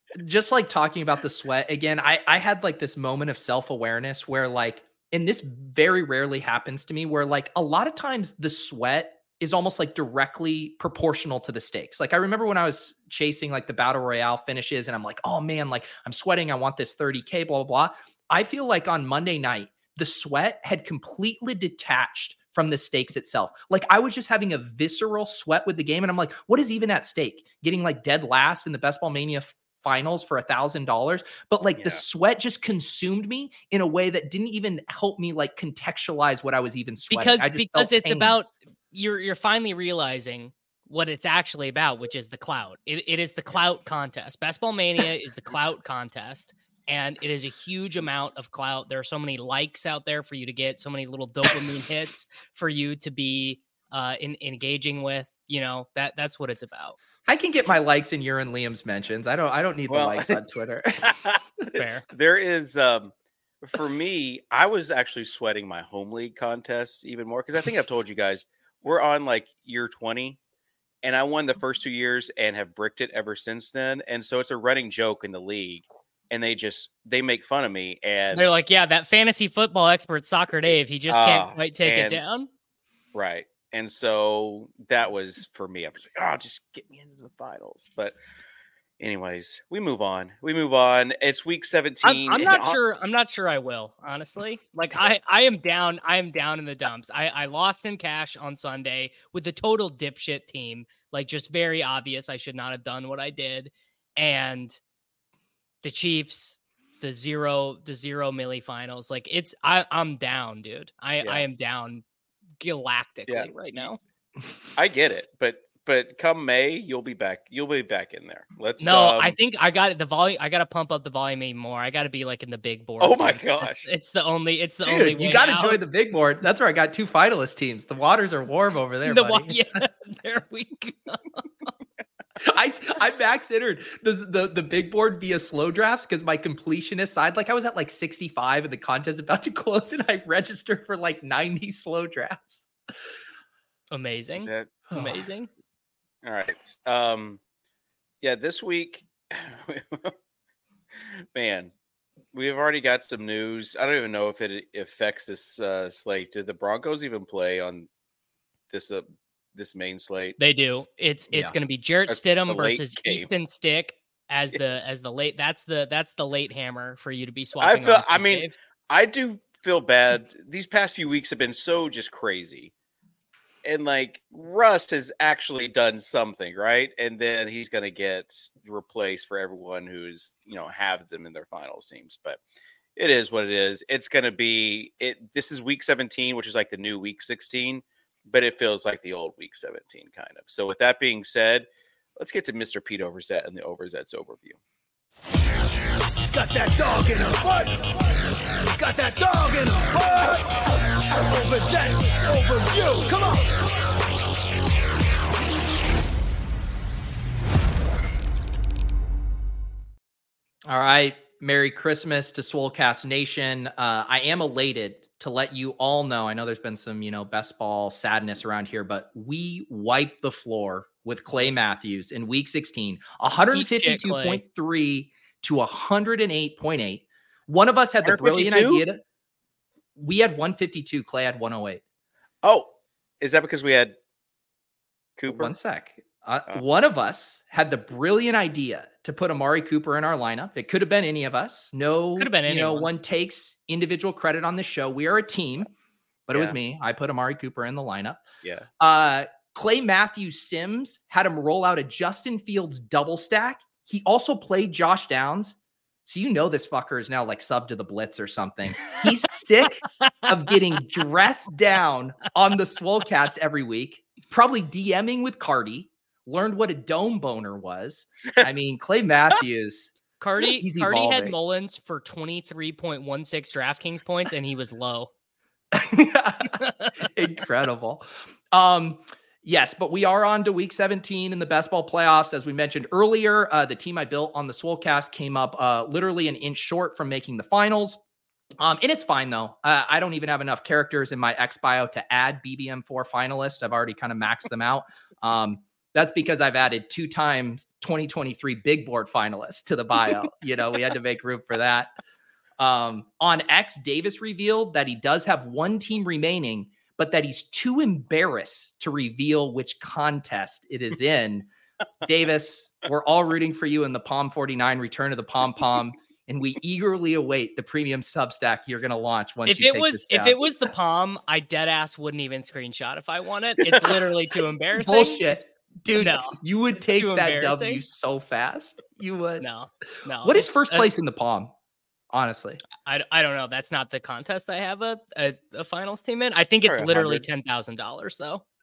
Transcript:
just like talking about the sweat again i i had like this moment of self-awareness where like and this very rarely happens to me where like a lot of times the sweat is almost like directly proportional to the stakes like i remember when i was chasing like the battle royale finishes and i'm like oh man like i'm sweating i want this 30k blah blah blah i feel like on monday night the sweat had completely detached from the stakes itself. Like I was just having a visceral sweat with the game, and I'm like, what is even at stake? Getting like dead last in the Best Ball Mania finals for a thousand dollars, but like the sweat just consumed me in a way that didn't even help me like contextualize what I was even sweating. because because it's pain. about you're you're finally realizing what it's actually about, which is the clout. It, it is the clout contest. Best Ball Mania is the clout contest, and it is a huge amount of clout. There are so many likes out there for you to get, so many little dopamine hits for you to be uh, in, engaging with. You know that that's what it's about. I can get my likes in your and Liam's mentions. I don't. I don't need Well- the likes on Twitter. Fair. there is um for me i was actually sweating my home league contests even more because i think i've told you guys we're on like year 20 and i won the first two years and have bricked it ever since then and so it's a running joke in the league and they just they make fun of me and They're like, yeah, that fantasy football expert, Soccer Dave, he just can't quite take it down. right and so that was for me i was like oh just get me into the finals but anyways we move on we move on it's week 17 I'm, I'm not sure. I'm not sure I will. Honestly, like I, I am down. I am down in the dumps. I, I lost in cash on Sunday with the total dipshit team. Like just very obvious. I should not have done what I did. And the Chiefs, the zero, the zero milli finals. Like it's. I, I'm down, dude. I, Yeah. I am down galactically Yeah. right now. I get it, but but come May, you'll be back. You'll be back in there. Let's. No, um, I think I got it. The volume. I got to pump up the volume even more. I got to be like in the big board. Oh my game. gosh. It's, it's the only. It's the only. You got to join the big board. That's where I got two finalist teams. The waters are warm over there, The buddy. one- yeah, there we go. I I max entered the the, the big board via slow drafts because my completionist side, like I was at like 65 and the contest about to close, and I registered for like 90 slow drafts. Amazing. that. Amazing. All right. Um, yeah, this week, man, we've already got some news. I don't even know if it affects this uh, slate. Did the Broncos even play on this uh, this main slate? They do. It's it's Yeah. going to be Jarrett That's Stidham versus game. Easton Stick as the as the late. That's the that's the late hammer for you to be swapping. I feel. I mean, Dave. I do feel bad. These past few weeks have been so just crazy. And like Russ has actually done something, right? And then he's going to get replaced for everyone who's, you know, have them in their finals teams. But it is what it is. It's going to be it. This is week 17, which is like the new week 16, but it feels like the old week 17 kind of. So with that being said, let's get to Mr. Pete Overzet and the Overzets overview. Got that dog in her butt. Got that dog in her butt. Over that, over you. Come on. All right. Merry Christmas to Swolecast Nation. Uh, I am elated to let you all know. I know there's been some, you know, best ball sadness around here, but we wiped the floor with Clay Matthews in week 16, 152.3 to 108.8. One of us had the brilliant idea. To, we had 152. Clay had 108. Oh, is that because we had Cooper? One sec. Uh, Oh. One of us had the brilliant idea to put Amari Cooper in our lineup. It could have been any of us. No, Could have been You know, one takes individual credit on the show. We are a team, but it was me. I put Amari Cooper in the lineup. Yeah. Uh, Clay Matthews Sims had him roll out a Justin Fields double stack. He also played Josh Downs. So you know this fucker is now like sub to the blitz or something. He's sick of getting dressed down on the Swolecast every week, probably DMing with Cardi, learned what a dome boner was. I mean, Clay Matthews. Cardi He's Cardi had. Mullens for 23.16 DraftKings points and he was low. Incredible. Um, yes, but we are on to week 17 in the best ball playoffs. As we mentioned earlier, uh, the team I built on the Swolecast came up uh, literally an inch short from making the finals. Um, and it's fine though. Uh, I don't even have enough characters in my X bio to add BBM4 finalists. I've already kind of maxed them out. Um, that's because I've added two times 2023 big board finalists to the bio. you know, we had to make room for that. Um, on X, Davis revealed that he does have one team remaining, but that he's too embarrassed to reveal which contest it is in. Davis, we're all rooting for you in the Palm 49 return of the Pom Pom, and we eagerly await the premium Substack you're going to launch once If you it take was this if it was the palm, I dead ass wouldn't even screenshot if I won it. It's literally too embarrassing. bullshit, dude, No. you would take that W so fast. You would. No, no. What is first uh, place in the Palm? Honestly, I, I don't know. That's not the contest I have a, a, a finals team in. I think it's literally 100. ten thousand dollars though.